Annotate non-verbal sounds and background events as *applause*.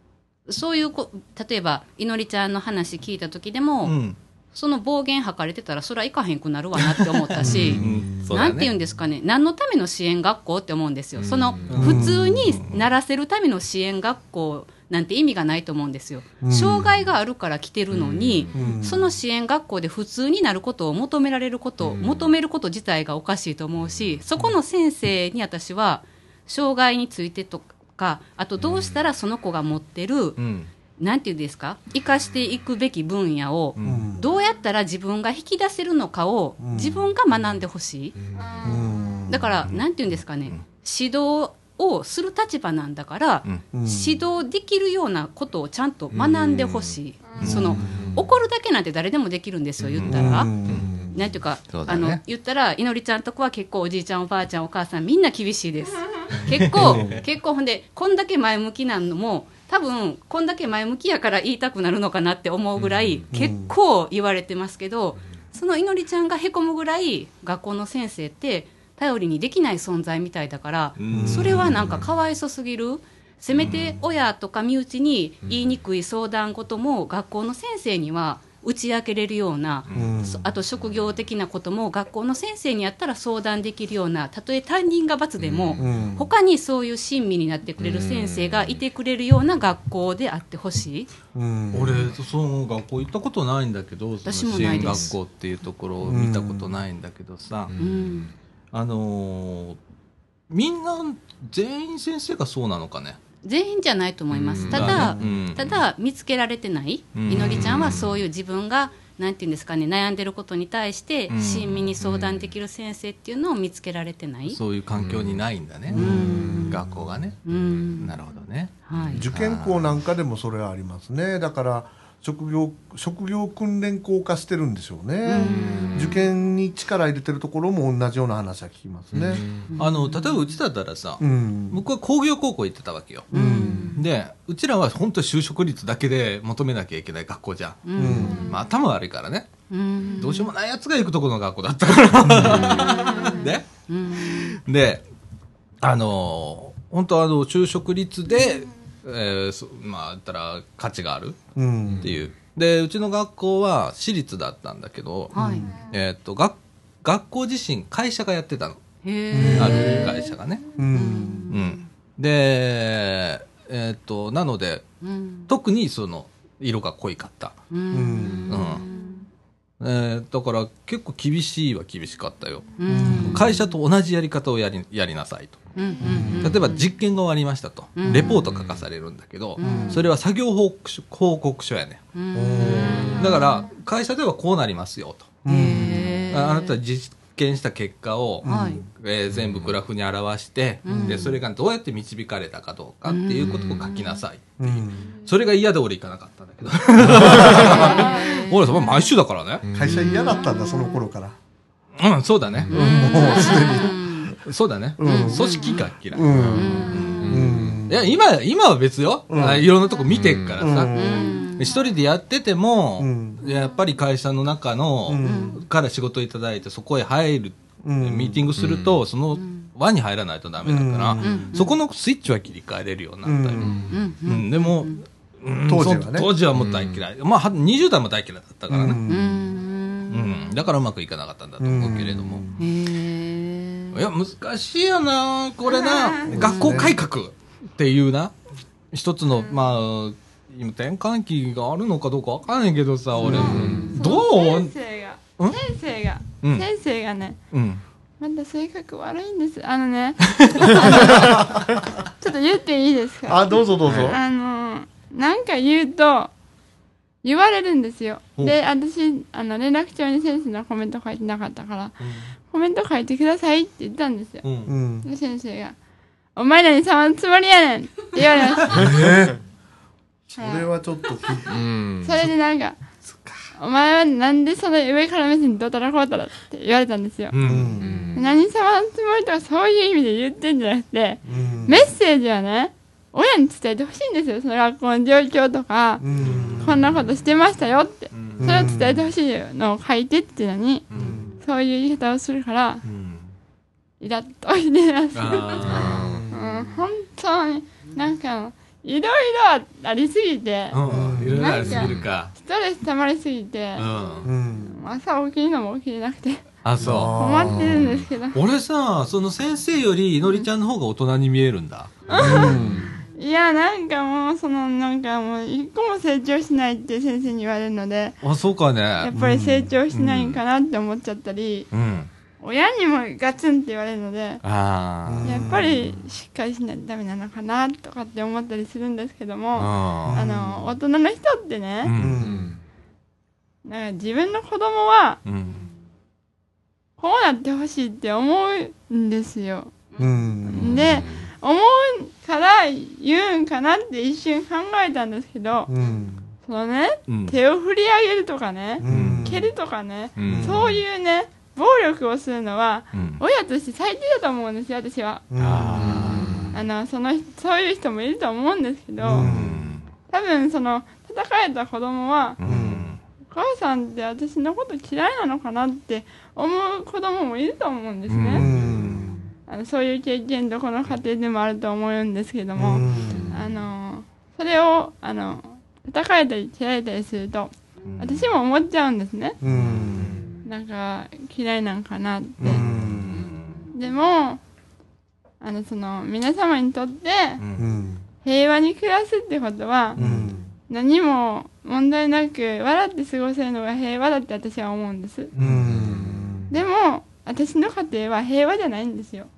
うそういうこ例えばいのりちゃんの話聞いた時でも、うんその暴言吐かれてたらそりゃ行かへんくなるわなって思ったし。うんそうだなねんて言うんですかね何のための支援学校って思うんですよ、そのうん普通にならせるための支援学校なんて意味がないと思うんですよ、障害があるから来てるのに、うんその支援学校で普通になることを求められること、求めること自体がおかしいと思うしそこの先生に私は障害についてとかあとどうしたらその子が持ってる、うんなんていうんですか生かしていくべき分野を、うんどうやったら自分が引き出せるのかをうん自分が学んでほしい、うんだから、なんていうんですかね、指導をする立場なんだから、うんうん指導できるようなことをちゃんと学んでほしい、その怒るだけなんて誰でもできるんですよ言ったら。うんなんていうかそうだあねの言ったらいのりちゃんとこは結構おじいちゃんおばあちゃんお母さんみんな厳しいです結構結構ほんでこんだけ前向きなのも多分こんだけ前向きやから言いたくなるのかなって思うぐらい結構言われてますけど、そのいのりちゃんがへこむぐらい学校の先生って頼りにできない存在みたいだから、それはなんかかわいそすぎる。せめて親とか身内に言いにくい相談事も学校の先生には打ち明けれるような、うんそあと職業的なことも学校の先生にやったら相談できるようなたとえ担任が罰でも、うん他にそういう親身になってくれる先生がいてくれるような学校であってほしい、うん俺その学校行ったことないんだけどその私も支ない援で学す校っていうところを見たことないんだけどさ、うん、あのーみんな全員先生がそうなのかね全員じゃないと思います、うんたまだ、あねうんただ見つけられてない、うんいのりちゃんはそういう自分がなんていうんですかね悩んでることに対してうん親身に相談できる先生っていうのを見つけられてない、そういう環境にないんだね、ん学校がね、うんなるほどねはい、受験校なんかでもそれはありますねだから職業職業訓練校化してるんでしょうね受験に力入れてるところも同じような話は聞きますねあの例えばうちだったらさ、うん僕は工業高校行ってたわけよ、うんでうちらは本当就職率だけで求めなきゃいけない学校じゃん、ううんんまあ、頭悪いからねうんどうしようもないやつが行くとこの学校だったから。 *laughs* ね、うんで、あのー本当はあの、就職率で、えーそまあ、言ったら価値があるうんっていう。で、うちの学校は私立だったんだけど、はいえーっと、学、学校自身会社がやってたの。へあえる会社がね。ううんん。で、えーっと、なので、うん特にその、色が濃いかった。ううんん。えーだから結構厳しいは厳しかったよ。うんうん会社と同じやり方をやりやりなさいとうん例えば実験が終わりましたと、うんレポート書かされるんだけど、うんそれは作業報告書報告書やねうんだから会社ではこうなりますよと、へえあなた実験した結果を、はいえー全部グラフに表して、んでそれがどうやって導かれたかどうかっていうことを書きなさい、うんそれが嫌で俺行かなかったんだけど俺様毎週だからね、会社嫌だったんだその頃からうんそうだね、もうすでにそうだね、組織が嫌い、うんうんいや、今、今は別よ。あいろんなとこ見てっからさ。一人でやってても、うんやっぱり会社の中の、から仕事いただいて、そこへ入る、うんミーティングすると、その輪に入らないとダメだから、そこのスイッチは切り替えれるようになったよ。うんうんでも、うん当時はねそ当時はもう大嫌い。まあ、は20代も大嫌いだったからうね。うんうんん。だからうまくいかなかったんだと思うけれども。へえいや、難しいよな、これな。学校改革っていうな、一つの、まあ、今転換期があるのかどうかわかんないけどさ、俺、どう先生がうん先生がうん先生がねうん。まだ性格悪いんですあのねちょっと言っていいですかあどうぞどうぞあのなんか言うと言われるんですよで私あの連絡帳に先生のコメント書いてなかったから、コメント書いてくださいって言ったんですよう。うんんで先生が「お前らに触るつもりやねん!」って言われましたそれはちょっとうんそれでなんか、お前はなんでその上から目線どうたらこうたらって言われたんですよう。ん。ううんん何様のつもりとかそういう意味で言ってんじゃなくて、うんメッセージはね、親に伝えてほしいんですよ。その学校の状況とか、うんこんなことしてましたよって。うんそれを伝えてほしいのを書いてっていうのに、うんそういう言い方をするから、うんイラッとしてます。あうん、本当に、なんか、いろいろありすぎてー、うんいろいろありすぎるか。ストレス溜まりすぎてう、ん。うん朝起きるのも起きれなくて、あ、そ困ってるんですけど、う。俺さ、その先生よりいのりちゃんの方が大人に見えるんだ。いや、なんかもう、その、なんかもう、一個も成長しないって先生に言われるので、あ、そうかやっね。ぱり成長しないんかなって思っちゃったり、うん。親にもガツンって言われるので、あやっぱりしっかりしないとダメなのかなとかって思ったりするんですけども、あ。あの、大人の人ってうね、ん。なんか自分の子供は、うん。こうなってほしいって思うんですよ。うんで、思うから言うんかなって一瞬考えたんですけど、うんそのね、うん。手を振り上げるとかね、うん蹴るとかね、うんそういうね、暴力をするのは、うん親として最低だと思うんですよ、私は。うんあの、その、そういう人もいると思うんですけど、ううんん多分その、叩かれた子供は、うんお母さんって私のこと嫌いなのかなって思う子供もいると思うんですね。うんあのそういう経験どこの家庭でもあると思うんですけども、うんあのそれをあの叩かれたり蹴られたりすると私も思っちゃうんですねうんなんか嫌いなんかなって、うんでもあのその皆様にとってうん平和に暮らすってことはうん何も問題なく笑って過ごせるのが平和だって私は思うんですうんでも私の家庭は平和じゃないんですよ